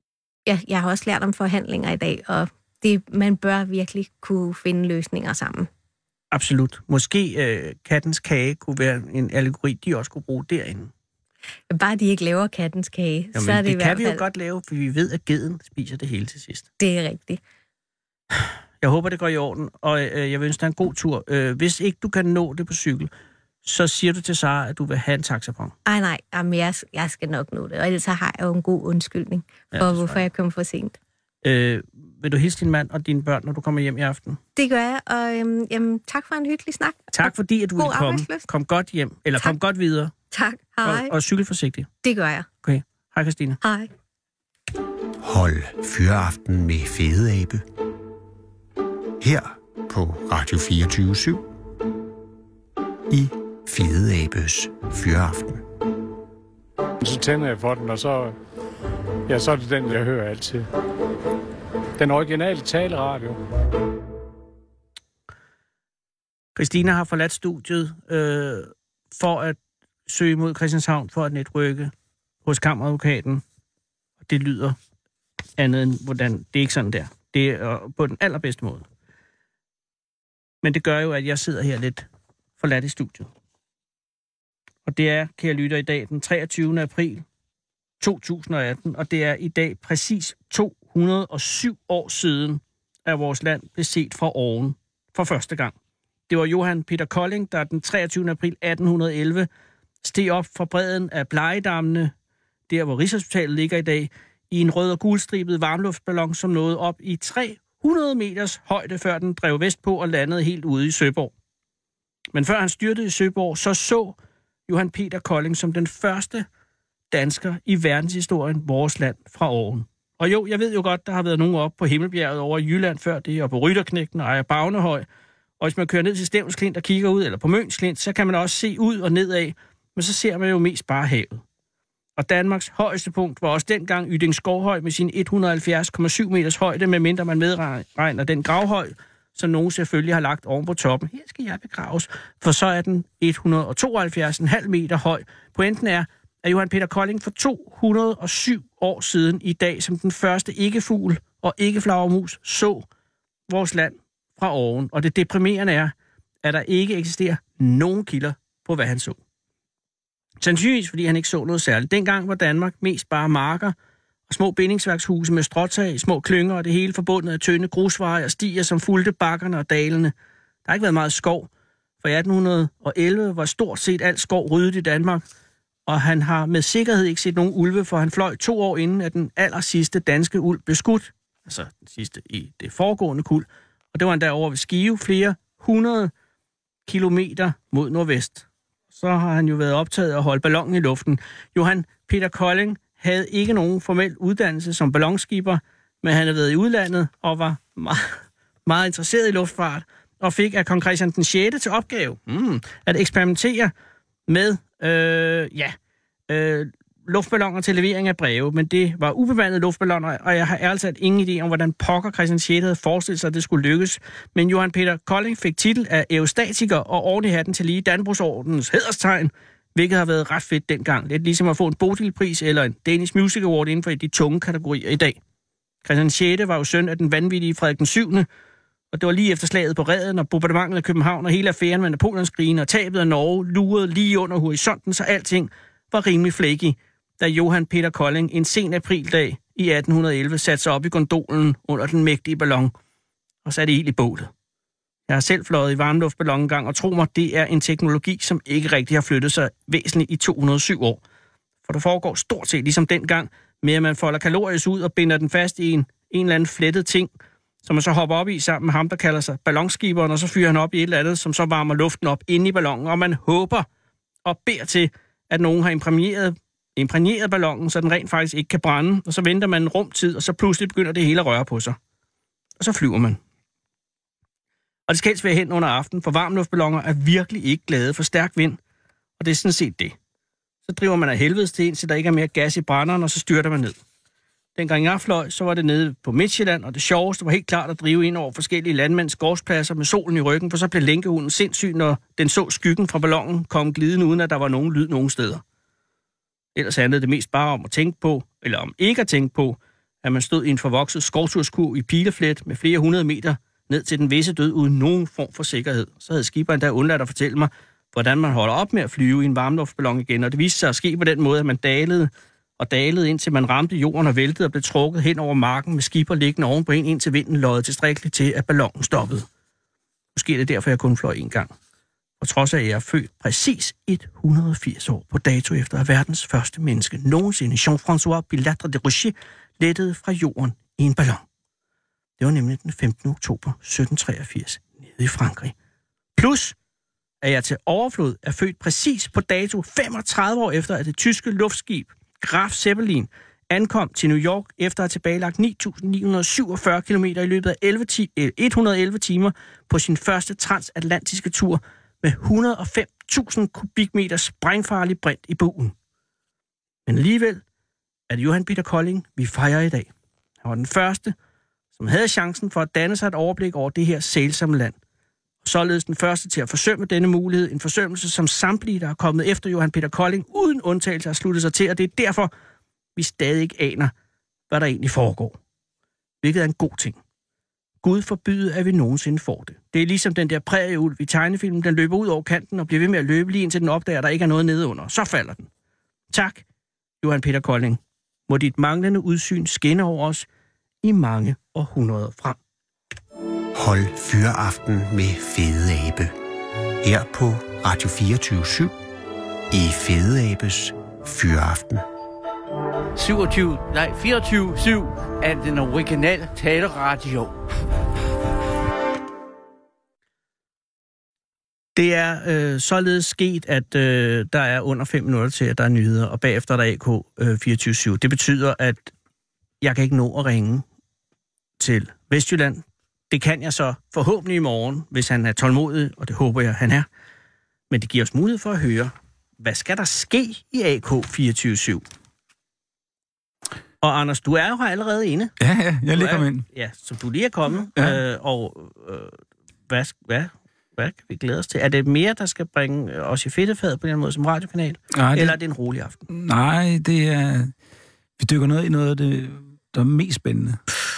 Jeg, jeg har også lært om forhandlinger i dag, og det, man bør virkelig kunne finde løsninger sammen. Absolut. Måske øh, kattens kage kunne være en allegori, de også kunne bruge derinde. Bare de ikke laver kattens kage, Jamen, så er det, i det hvert kan fald... vi jo godt lave, for vi ved, at geden spiser det hele til sidst. Det er rigtigt. Jeg håber, det går i orden, og øh, jeg vil ønske dig en god tur. Øh, hvis ikke du kan nå det på cykel, så siger du til Sara, at du vil have en taxapong. Ej, nej, jamen, jeg, jeg skal nok nå det, og ellers så har jeg jo en god undskyldning Ja, det for, ja, tror hvorfor jeg. jeg kom for sent. Øh, vil du hilse din mand og dine børn, når du kommer hjem i aften? Det gør jeg, og øhm, jamen, tak for en hyggelig snak. Tak fordi, at du God ville komme. arbejdslyst. Kom godt hjem, eller Tak. kom godt videre, Tak, og, hej. og cykel forsigtigt. Det gør jeg, Okay. Hej, Christine. hej. Hold Fyraften med Fede Abe. Her på Radio 24 I Fede Abes Fyraften. Så tænder jeg for den, og så, ja, så er det den, jeg hører altid. Den originale taleradio. Christina har forladt studiet øh, for at søge mod Christianshavn for at netrykke hos kammeradvokaten. Og Det lyder andet end hvordan. Det er ikke sådan der. Det er øh, på den allerbedste måde. Men det gør jo, at jeg sidder her lidt forladt i studiet. Og det er, kære lytter, i dag den 23. april 2018, og det er i dag præcis 207 år siden, at vores land blev set fra oven for første gang. Det var Johan Peter Kolding, der den 23. april 1811 steg op fra bredden af Blejedammene, der hvor Rigshospitalet ligger i dag, i en rød og gulstribet varmluftballon, som nåede op i 300 meters højde, før den drev vestpå og landede helt ude i Søborg. Men før han styrtede i Søborg, så så Johan Peter Kolding som den første dansker i verdenshistorien vores land fra oven. Og jo, jeg ved jo godt, der har været nogen op på Himmelbjerget over i Jylland før det, og på Rytterknægten og Ejer Bagnehøj. Og hvis man kører ned til Stævnsklint og kigger ud, eller på Mønsklint, så kan man også se ud og nedad, men så ser man jo mest bare havet. Og Danmarks højeste punkt var også dengang Yding Skovhøj med sin 170,7 meters højde, medmindre man medregner den gravhøj, som nogen selvfølgelig har lagt oven på toppen. Her skal jeg begraves, for så er den 172,5 meter høj. Pointen er, at Johan Peter Kolding for 207 år siden i dag, som den første ikke-fugl og ikke-flagermus, så vores land fra oven. Og det deprimerende er, at der ikke eksisterer nogen kilder på, hvad han så. Sandsynligvis fordi han ikke så noget særligt. Dengang var Danmark mest bare marker og små bindingsværkshuse med stråtag, små klynger og det hele forbundet af tynde grusveje og stier, som fulgte bakkerne og dalene. Der har ikke været meget skov, for i 1811 var stort set alt skov ryddet i Danmark, og han har med sikkerhed ikke set nogen ulve, for han fløj to år inden, at den aller sidste danske ulv blev skudt, altså den sidste i det foregående kul, og det var endda over ved Skive, flere hundrede kilometer mod nordvest så har han jo været optaget af at holde ballonen i luften. Johan Peter Kolding havde ikke nogen formel uddannelse som ballonskipper, men han havde været i udlandet og var meget, meget interesseret i luftfart, og fik af kong Christian den 6. til opgave mm, at eksperimentere med øh, ja, øh, luftballoner til levering af breve, men det var ubemandede luftballoner, og jeg har ærligt talt ingen idé om, hvordan pokker Christian 6. havde forestillet sig, at det skulle lykkes. Men Johan Peter Kolding fik titel af eustatiker og oven i hatten til lige Danbrugsordens hederstegn, hvilket har været ret fedt dengang. Lidt ligesom at få en Bodilpris eller en Danish Music Award inden for de tunge kategorier i dag. Christian 6. var jo søn af den vanvittige Frederik den 7., og det var lige efter slaget på redden og bombardementet af København og hele affæren med Napoleonskrigen og tabet af Norge lurede lige under horisonten, så alting var rimelig flækig da Johan Peter Kolding en sen aprildag i 1811 satte sig op i gondolen under den mægtige ballon og satte ild i bålet. Jeg har selv fløjet i varmluftballon engang, og tro mig, det er en teknologi, som ikke rigtig har flyttet sig væsentligt i 207 år. For det foregår stort set ligesom dengang, med at man folder kalorier ud og binder den fast i en, en eller anden flettet ting, som man så hopper op i sammen med ham, der kalder sig ballonskiberen, og så fyrer han op i et eller andet, som så varmer luften op inde i ballonen, og man håber og beder til, at nogen har impræmieret imprægneret ballonen, så den rent faktisk ikke kan brænde, og så venter man en rumtid, og så pludselig begynder det hele at røre på sig. Og så flyver man. Og det skal helst være hen under aftenen, for varmluftballoner er virkelig ikke glade for stærk vind, og det er sådan set det. Så driver man af helvedes til indtil der ikke er mere gas i brænderen, og så styrter man ned. Dengang jeg fløj, så var det nede på Midtjylland, og det sjoveste var helt klart at drive ind over forskellige landmænds gårdspladser med solen i ryggen, for så blev lænkehunden sindssyg, når den så skyggen fra ballonen komme glidende, uden at der var nogen lyd nogen steder. Ellers handlede det mest bare om at tænke på, eller om ikke at tænke på, at man stod i en forvokset skovturskur i pileflet med flere hundrede meter ned til den visse død uden nogen form for sikkerhed. Så havde skiberen der undladt at fortælle mig, hvordan man holder op med at flyve i en varmluftballon igen, og det viste sig at ske på den måde, at man dalede og dalede, indtil man ramte jorden og væltede og blev trukket hen over marken med skiber liggende oven på en, indtil vinden løjede tilstrækkeligt til, at ballonen stoppede. Måske er det derfor, jeg kun fløj en gang på trods af, at jeg er født præcis 180 år på dato efter, at verdens første menneske nogensinde, Jean-François Pilatre de Rocher, lettede fra jorden i en ballon. Det var nemlig den 15. oktober 1783 nede i Frankrig. Plus, at jeg til overflod er født præcis på dato 35 år efter, at det tyske luftskib Graf Zeppelin ankom til New York efter at have tilbagelagt 9.947 km i løbet af 11 ti- eh, 111 timer på sin første transatlantiske tur med 105.000 kubikmeter sprængfarlig brint i buen. Men alligevel er det Johan Peter Kolding, vi fejrer i dag. Han var den første, som havde chancen for at danne sig et overblik over det her sælsomme land. Og således den første til at forsømme denne mulighed, en forsømmelse, som samtlige, der er kommet efter Johan Peter Kolding, uden undtagelse har sluttet sig til, og det er derfor, vi stadig ikke aner, hvad der egentlig foregår. Hvilket er en god ting. Gud forbyde, at vi nogensinde får det. Det er ligesom den der prærieulv i tegnefilmen. Den løber ud over kanten og bliver ved med at løbe lige indtil den opdager, at der ikke er noget nede under. Så falder den. Tak, Johan Peter Kolding. Må dit manglende udsyn skinne over os i mange århundreder frem. Hold fyreaften med Fede Abe. Her på Radio 24 i Fede Abes Fyreaften. 27, nej, 24-7 af den originale taleradio. Det er øh, således sket, at øh, der er under 5 minutter til, at der er nyheder, og bagefter er der AK øh, 24 Det betyder, at jeg kan ikke nå at ringe til Vestjylland. Det kan jeg så forhåbentlig i morgen, hvis han er tålmodig, og det håber jeg, han er. Men det giver os mulighed for at høre, hvad skal der ske i AK 24 Og Anders, du er jo her allerede inde. Ja, ja, jeg Du lige er- kom ind. Ja, som du lige er kommet. Ja. Ja. Øh, og øh, hvad, sk- hvad, hvad kan vi glæde os til? Er det mere, der skal bringe øh, os i fedtefadet på den måde som radiokanal? Nej, Eller er det, det en rolig aften? nej, det er... Vi dykker ned i noget af det, der er mest spændende.